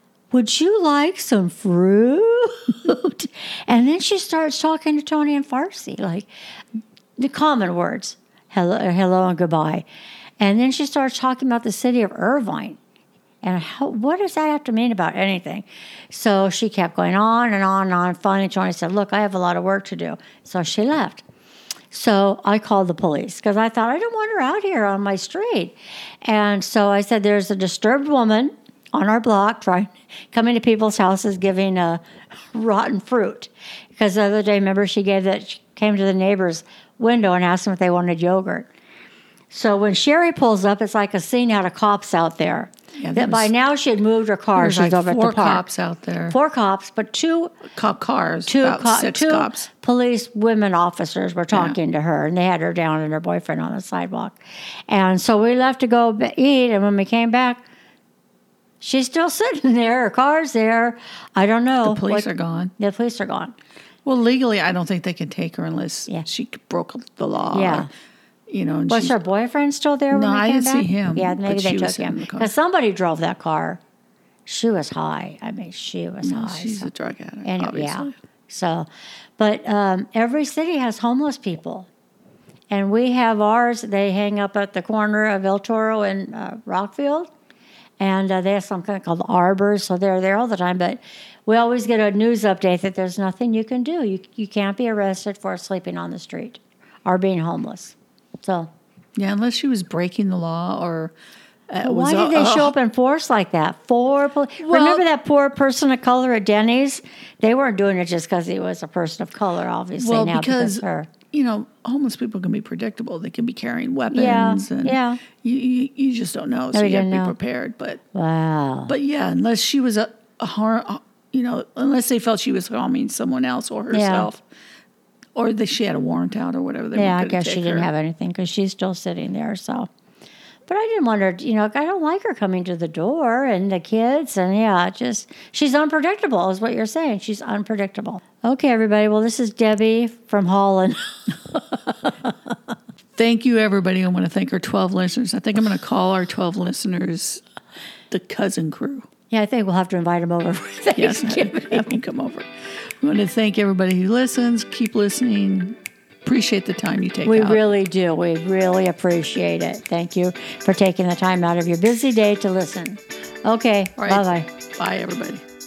Would you like some fruit?" and then she starts talking to Tony in Farsi, like the common words, hello, hello, and goodbye. And then she starts talking about the city of Irvine. And how, what does that have to mean about anything? So she kept going on and on and on. Finally, Tony said, Look, I have a lot of work to do. So she left. So I called the police because I thought, I don't want her out here on my street. And so I said, There's a disturbed woman on our block, trying, coming to people's houses giving uh, rotten fruit. Because the other day, remember, she gave that, she came to the neighbor's window and asked them if they wanted yogurt. So when Sherry pulls up, it's like a scene out of cops out there. Yeah, that by there's- now she had moved her car. There's like She's over at the four park. cops out there. Four cops, but two cop cars. two about co- six two cops. police women officers were talking to her, and they had her down and her boyfriend on the sidewalk. And so we left to go b- eat, and when we came back, she's still sitting there. Her car's there. I don't know. Police what- are gone. The police are gone. Well, legally, I don't think they can take her unless Yeah. she broke the law. Yeah. you know. And Was she's- her boyfriend still there? when No, we I came didn't see back? him, Yeah, but maybe they she took was in him the car. because somebody drove that car. She was high. I mean, she was high. oh, she's so- a drug addict. And it- obviously. yeah, so, but um, every city has homeless people, and we have ours. They hang up at the corner of El Toro and uh, Rockfield, and uh, they have something called arbors, so they're there all the time. But we always get a news update that there's nothing you can do. You you can't be arrested for sleeping on the street or being homeless. So Yeah, unless she was breaking the law or uh, Why was did a- they a- show up in force like that? Four. Poli- Remember that poor person of color at Denny's? They weren't doing it just because he was a person of color, obviously. Well, now because, her. you know homeless people can be predictable. They can be carrying weapons. and yeah. You, you you just don't know, so we you have to don't be know. prepared. But Wow. but yeah, unless she was a, a har- you know, unless they felt she was harming someone else or herself, or that she had a warrant out or whatever. They Yeah, were I gonna guess she take didn't her. have anything because she's still sitting there. So, but I didn't want her. You know, I don't like her coming to the door and the kids, and yeah, it just she's unpredictable, is what you're saying. She's unpredictable. Okay, everybody. Well, this is Debbie from Holland. Thank you, everybody. I want to thank our 12 listeners. I think I'm going to call our 12 listeners the cousin crew. yeah, I think we'll have to invite him over. For Thanksgiving. Yes, have them come over. We want to thank everybody who listens. Keep listening. Appreciate the time you take We out. really do. We really appreciate it. Thank you for taking the time out of your busy day to listen. Okay, All right. bye bye. Bye, everybody.